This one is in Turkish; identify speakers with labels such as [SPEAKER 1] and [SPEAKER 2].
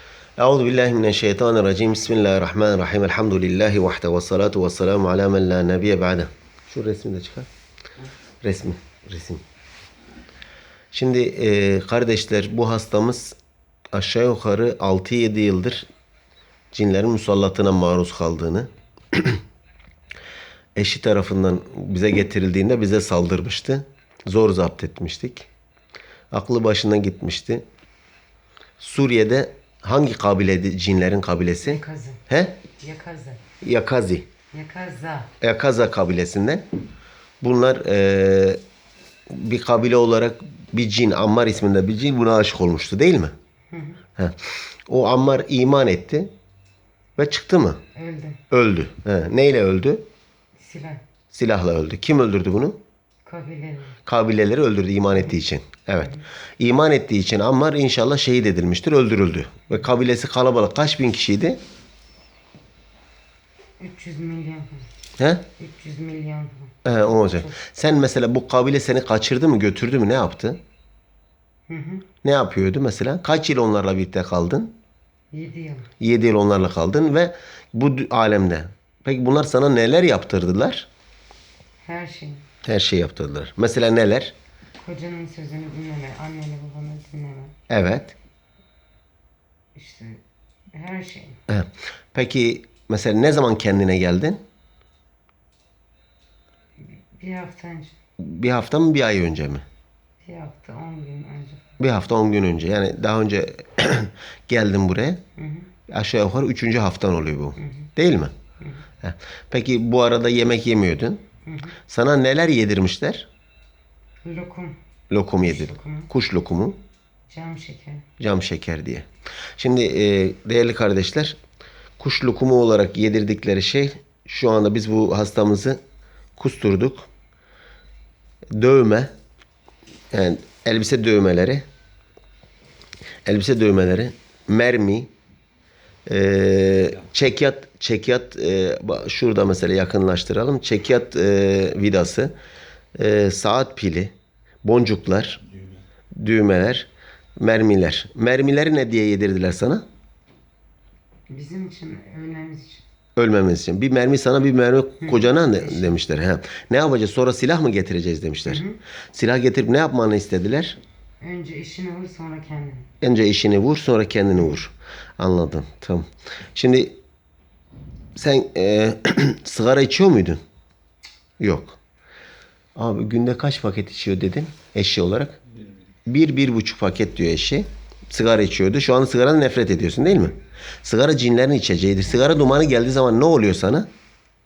[SPEAKER 1] Euzu billahi mineşşeytanirracim. Bismillahirrahmanirrahim. Elhamdülillahi vahde ve salatu ve selamu ala men la nebiye ba'de. Şu resmi de çıkar. Resmi, resim. Şimdi e, kardeşler bu hastamız aşağı yukarı 6-7 yıldır cinlerin musallatına maruz kaldığını eşi tarafından bize getirildiğinde bize saldırmıştı. Zor zapt etmiştik. Aklı başından gitmişti. Suriye'de hangi kabileydi cinlerin kabilesi?
[SPEAKER 2] Yakazı.
[SPEAKER 1] He?
[SPEAKER 2] Yakaza.
[SPEAKER 1] Yakazi.
[SPEAKER 2] Yakaza.
[SPEAKER 1] Yakaza kabilesinden. Bunlar eee, bir kabile olarak bir cin, Ammar isminde bir cin buna aşık olmuştu değil mi? He. O Ammar iman etti ve çıktı mı?
[SPEAKER 2] Öldü.
[SPEAKER 1] Öldü. He. Neyle öldü?
[SPEAKER 2] Silah.
[SPEAKER 1] Silahla öldü. Kim öldürdü bunu?
[SPEAKER 2] Kabileleri.
[SPEAKER 1] Kabileleri öldürdü iman ettiği için. Evet. İman ettiği için Ammar inşallah şehit edilmiştir, öldürüldü. Ve kabilesi kalabalık. Kaç bin kişiydi?
[SPEAKER 2] 300 milyon.
[SPEAKER 1] He?
[SPEAKER 2] 300 milyon.
[SPEAKER 1] He, o olacak. Sen mesela bu kabile seni kaçırdı mı, götürdü mü, ne yaptı?
[SPEAKER 2] Hı hı.
[SPEAKER 1] Ne yapıyordu mesela? Kaç yıl onlarla birlikte kaldın?
[SPEAKER 2] 7 yıl.
[SPEAKER 1] 7 yıl onlarla kaldın ve bu alemde. Peki bunlar sana neler yaptırdılar?
[SPEAKER 2] Her şey.
[SPEAKER 1] Her şey yaptırdılar. Mesela neler?
[SPEAKER 2] Kocanın sözünü dinleme. Anneni babanı dinleme.
[SPEAKER 1] Evet.
[SPEAKER 2] İşte her şey.
[SPEAKER 1] Peki mesela ne zaman kendine geldin?
[SPEAKER 2] Bir hafta önce.
[SPEAKER 1] Bir hafta mı bir ay önce mi?
[SPEAKER 2] Bir hafta 10 gün önce.
[SPEAKER 1] Bir hafta 10 gün önce. Yani daha önce geldim buraya. Aşağı yukarı üçüncü haftan oluyor bu. Değil mi? Heh. Peki bu arada yemek yemiyordun. Sana neler yedirmişler?
[SPEAKER 2] Lokum.
[SPEAKER 1] Lokum yedir.
[SPEAKER 2] lokumu.
[SPEAKER 1] Kuş lokumu,
[SPEAKER 2] Cam şeker.
[SPEAKER 1] cam şeker diye. Şimdi e, değerli kardeşler, kuş lokumu olarak yedirdikleri şey şu anda biz bu hastamızı kusturduk. Dövme, yani elbise dövmeleri, elbise dövmeleri, mermi, e, çekyat, çekyat e, şurada mesela yakınlaştıralım. Çekyat e, vidası, e, saat pili, boncuklar, düğmeler, mermiler. Mermileri ne diye yedirdiler sana?
[SPEAKER 2] Bizim için, ölmemiz için.
[SPEAKER 1] Ölmemesi için. Bir mermi sana bir mermi kocana ne, demişler. He. Ne yapacağız? Sonra silah mı getireceğiz demişler. Silah getirip ne yapmanı istediler?
[SPEAKER 2] Önce işini vur sonra kendini.
[SPEAKER 1] Önce işini vur sonra kendini vur. Anladım. Tamam. Şimdi sen e, sigara içiyor muydun? Yok. Abi günde kaç paket içiyor dedin eşi olarak? Bir, bir buçuk paket diyor eşi. Sigara içiyordu. Şu an sigaradan nefret ediyorsun değil mi? Sigara cinlerin içeceğidir. Sigara dumanı geldiği zaman ne oluyor sana?